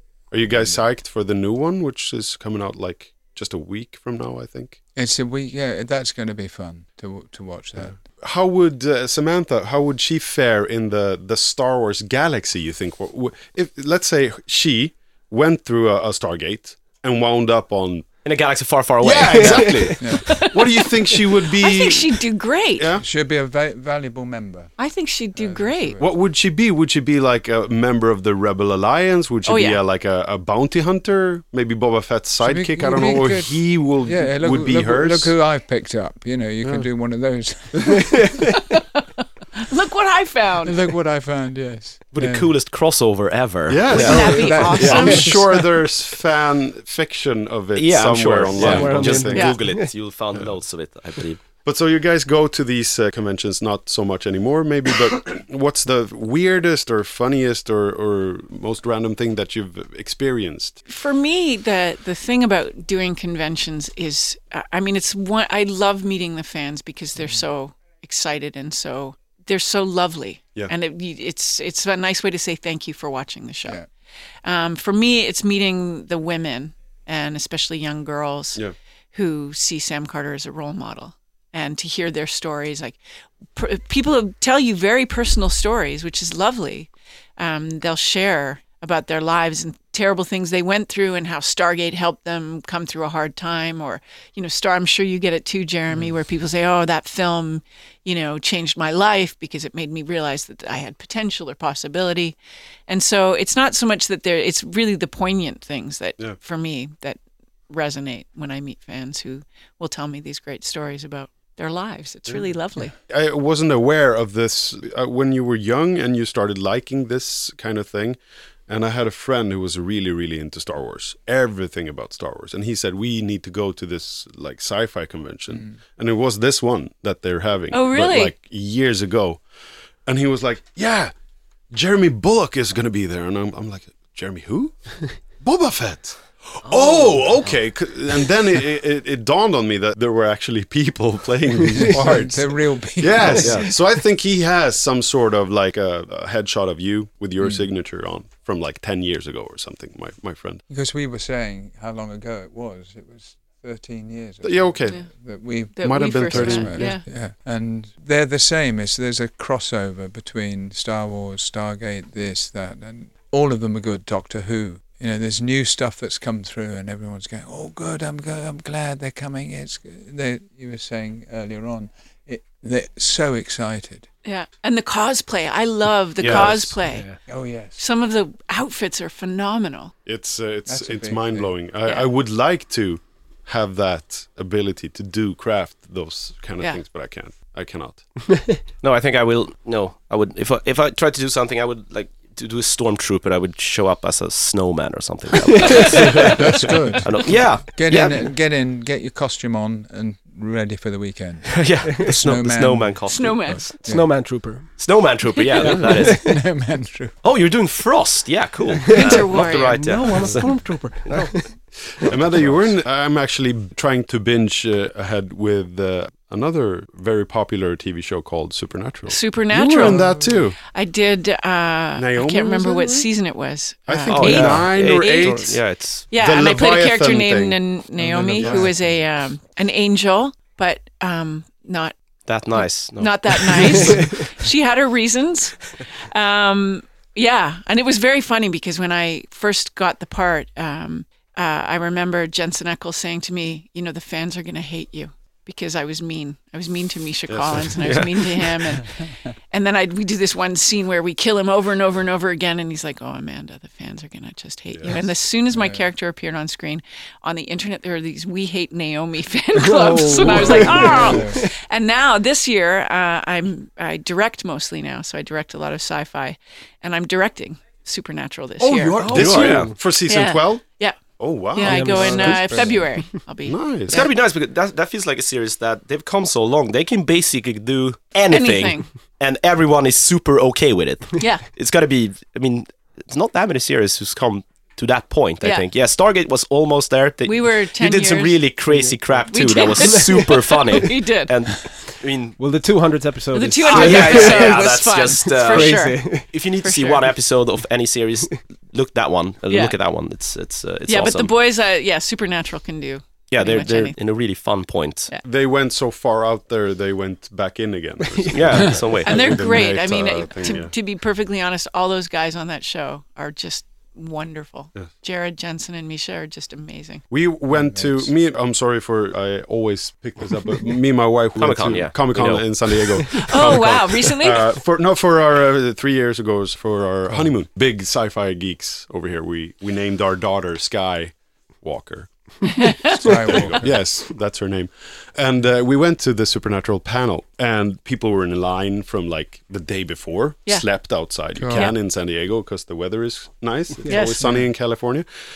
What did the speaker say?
are you guys psyched for the new one, which is coming out like just a week from now, I think? It's a week. Yeah, that's going to be fun to to watch that. How would uh, Samantha? How would she fare in the the Star Wars galaxy? You think? Wh- wh- If let's say she went through a, a Stargate and wound up on In a galaxy far, far away. yeah, exactly. What do you think she would be? I think she'd do great. Yeah. She'll be a va- valuable member. I think she'd do great. What would she be? Would she be like a member of the Rebel Alliance? Would she Oh, be yeah. a, like a, a bounty hunter? Maybe Boba Fett's be- sidekick? I would don't be know. Or good. he will Yeah, look, would be look, hers. Oh. Look who I've picked up. You know, you can do one of those. Look what I found. look what I found. Yes, But Yeah. Oh, the coolest crossover ever. yeah, Wouldn't that be that- awesome? yeah. I'm sure there's fan fiction of it Yeah, I'm somewhere sure. online. Somewhere don't you online. think? Yeah. Google it. You'll find loads of it, I believe. But so you guys go to these uh, conventions not so much anymore, maybe. But what's the weirdest or funniest or, or most random thing that you've experienced? for me the the thing about doing conventions is I- i mean it's one i love meeting the fans because Mm-hmm. they're so excited and so they're so lovely Yeah. and it, you- it's it's a nice way to say thank you for watching the show Yeah. um, for me it's meeting the women and especially young girls Yeah. who see sam carter as a role model and to hear their stories like pr- people tell you very personal stories which is lovely um, they'll share about their lives and terrible things they went through and how Stargate helped them come through a hard time or you know star I'm sure you get it too Jeremy where people say oh that film you know changed my life because it made me realize that I had potential or possibility and so it's not so much that there it's really the poignant things that Yeah. for me that resonate when I meet fans who will tell me these great stories about their lives it's really lovely I wasn't aware of this uh, when you were young and you started liking this kind of thing. And I had a friend who was really, really into Star Wars, everything about Star Wars. And he said, We need to go to this like sci fi convention. And it was this one that they're having. Mm. Oh, but, really? like years ago. And he was like, Yeah, Jeremy Bullock is going to be there. And I'm, I'm like, Jeremy who? Boba Fett. Oh, okay. C- And then it, it, it- it dawned on me that there were actually people playing these parts. they're real people. Yes. So I think he has some sort of like a, a headshot of you with Mm. your signature on from like 10 years ago or something, my, my friend. because we were saying how long ago it was. It was thirteen years. or Yeah, something okay. That we that Might we have been first 30 met. minutes. yeah yeah. And they're the same. It's there's a crossover between Star Wars, Stargate, this, that, and all of them are good. Doctor Who. You know, there's new stuff that's come through, and everyone's going, "Oh, good! I'm go- I'm glad they're coming." It's good." they. You were saying earlier on, it, they're so excited. Yeah, and the cosplay. I love the Yes. cosplay. Oh yes. Some of the outfits are phenomenal. It's uh, it's That's a it's big mind blowing. I, Yeah. I would like to have that ability to do craft those kind of Yeah. things, but I can't. I cannot. No, I think I will. No, I would. If I, if I tried to do something, I would like to do a stormtrooper. I would show up as a snowman or something. That's good. I don't, yeah, Get yeah, in, get in, get your costume on, and ready for the weekend. yeah. The, snow, snowman. the Snowman. snowman costume. Snowman. Snowman Trooper. Snowman trooper. Yeah, that is. no man true. Oh, you're doing frost. Yeah, cool. Winter Not the warrior. right. Yeah. No, I'm a stormtrooper. no. Amanda, you were in. I'm actually trying to binge uh, ahead with uh, another very popular TV show called Supernatural. Supernatural. You were in that too. I did. Uh, I Naomi, can't remember was it, what right? season it was. I Uh, think Oh, yeah. nine or Eight. eight. Yeah, it's. Yeah, The and I played a character Leviathan thing. named Nan- Naomi, who was a um, an angel, but um, not That nice. No. Not that nice. she had her reasons. Um, yeah, and it was very funny because when I first got the part, um, uh, I remember Jensen Ackles saying to me, "You know, the fans are going to hate you." Because I was mean, I was mean to Misha Collins, and I was mean to him, and and then I we do this one scene where we kill him over and over and over again, and he's like, "Oh, Amanda, the fans are gonna just hate you." And as soon as my character appeared on screen, on the internet there are these "We Hate Naomi" fan clubs, and I was like, "Oh!" and now this year, uh, I'm I direct mostly now, so I direct a lot of sci-fi, and I'm directing Supernatural this year. you this are, year Oh, yeah. for Oh, season Yeah. 12? Yeah, Oh, wow. yeah, I go in uh, February. I'll be Nice. It's gotta be nice because that, that feels like a series that they've come so long. They can basically do anything, Anything. and everyone is super okay with it. yeah. It's gotta be. I mean, it's not that many series who's come to that point. I Yeah. think. Yeah, Stargate was almost there. They- We were 10 You did some years. really crazy crap We too. That did. was super funny. We did. And I mean, Well, the 200th episode. The is 200 yeah, yeah, episode yeah, was that's fun, just, uh, for crazy. sure. if you need to For see sure. one episode of any series, look that one. Uh, Yeah. Look at that one. It's it's uh, it's yeah, awesome. but the boys, uh, yeah, Supernatural can do. yeah, pretty they're much they're in anything. a really fun point. Yeah. They went so far out there, they went back in again. Yeah, in some way. and they're think the great. night, I mean, uh, uh, thing, to, yeah. to be perfectly honest, all those guys on that show are just wonderful. Jared Jensen and Misha are just amazing. We went to me. I'm sorry for I always pick this up, but me and my wife went Comic-Con, to yeah, Comic Con we know. in San Diego. Oh wow! Recently, Uh, for no, for our uh, three years ago, it was for our honeymoon. Big sci-fi geeks over here. We we named our daughter Sky Walker. Skywalker. Yes, that's her name. And uh, we went to the supernatural panel, and people were in line from like the day before. Yeah. Slept outside. You Yeah. can in San Diego because the weather is nice. It's Yes. always sunny in California,